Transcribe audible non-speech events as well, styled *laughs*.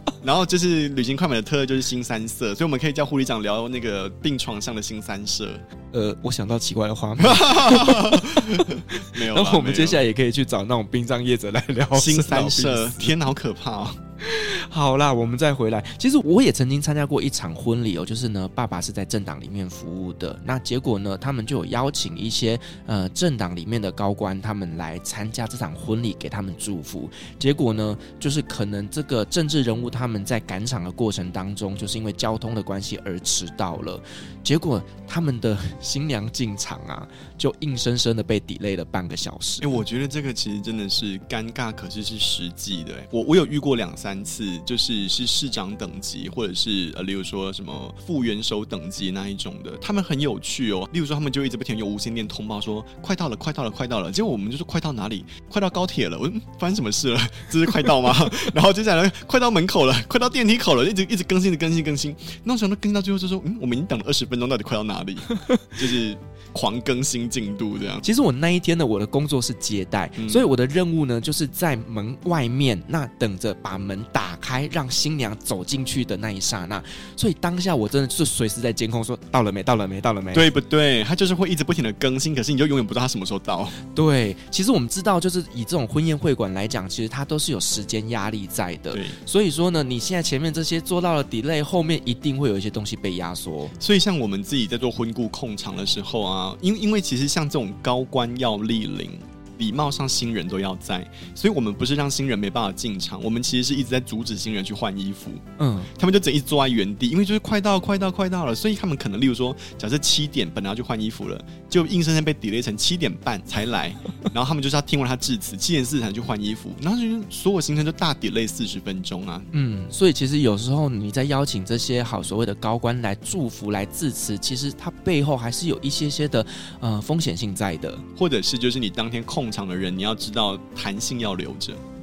然后就是旅行快门的特色就是新三色，所以我们可以叫护理长聊那个病床上的新三色。呃，我想到奇怪的画面，没有啦，然后我们接下来来也可以去找那种殡葬业者来聊新哦生老三病色，死天哪，好可怕哦！ *laughs* 好啦，我们再回来。其实我也曾经参加过一场婚礼哦，就是呢，爸爸是在政党里面服务的。那结果呢，他们就有邀请一些呃政党里面的高官，他们来参加这场婚礼，给他们祝福。结果呢，就是可能这个政治人物他们在赶场的过程当中，就是因为交通的关系而迟到了。结果他们的新娘进场啊，就硬生生的被 delay 了半个小时哎、。我觉得这个其实真的是尴尬，可是是实际的欸。我我有遇过两三次，就是是市长等级，或者是呃，例如说什么副元首等级那一种的，他们很有趣哦。例如说，他们就一直不停有无线电通报说快到了，快到了，快到了。结果我们就说快到哪里？快到高铁了。我说嗯发生什么事了？这是快到吗？ *laughs* 然后接下来快到门口了，快到电梯口了，一直一直更新，一直更新，更新。那我想到更新到最后就说，嗯，我们已经等了二十分钟，到底快到哪里？ *laughs* 就是狂更新进度这样。其实我那一天呢，我的工作是接待，嗯所以我的任务呢，就是在门外面那等着把门打开，让新娘走进去的那一刹那。所以当下我真的是随时在监控说到了没，到了没，到了没。对不对？它就是会一直不停的更新，可是你就永远不知道它什么时候到。对，其实我们知道，就是以这种婚宴会馆来讲，其实它都是有时间压力在的。对，所以说呢，你现在前面这些做到了 delay，后面一定会有一些东西被压缩。所以像我们自己在做婚顾控场的时候啊，因因为其实像这种高官要莅临，礼貌上新人都要在，所以我们不是让新人没办法进场，我们其实是一直在阻止新人去换衣服，嗯，他们就整一直坐在原地，因为就是快到快到快到了，所以他们可能例如说，假设七点本来要去换衣服了，就硬生生被 delay 成七点半才来，然后他们就是要听完他致辞，七点四十才去换衣服，然后就是所有行程就大 delay 四十分钟啊，嗯，所以其实有时候你在邀请这些好所谓的高官来祝福、来致辞，其实它背后还是有一些些的呃风险性在的。或者是就是你当天控场的人，你要知道弹性要留着。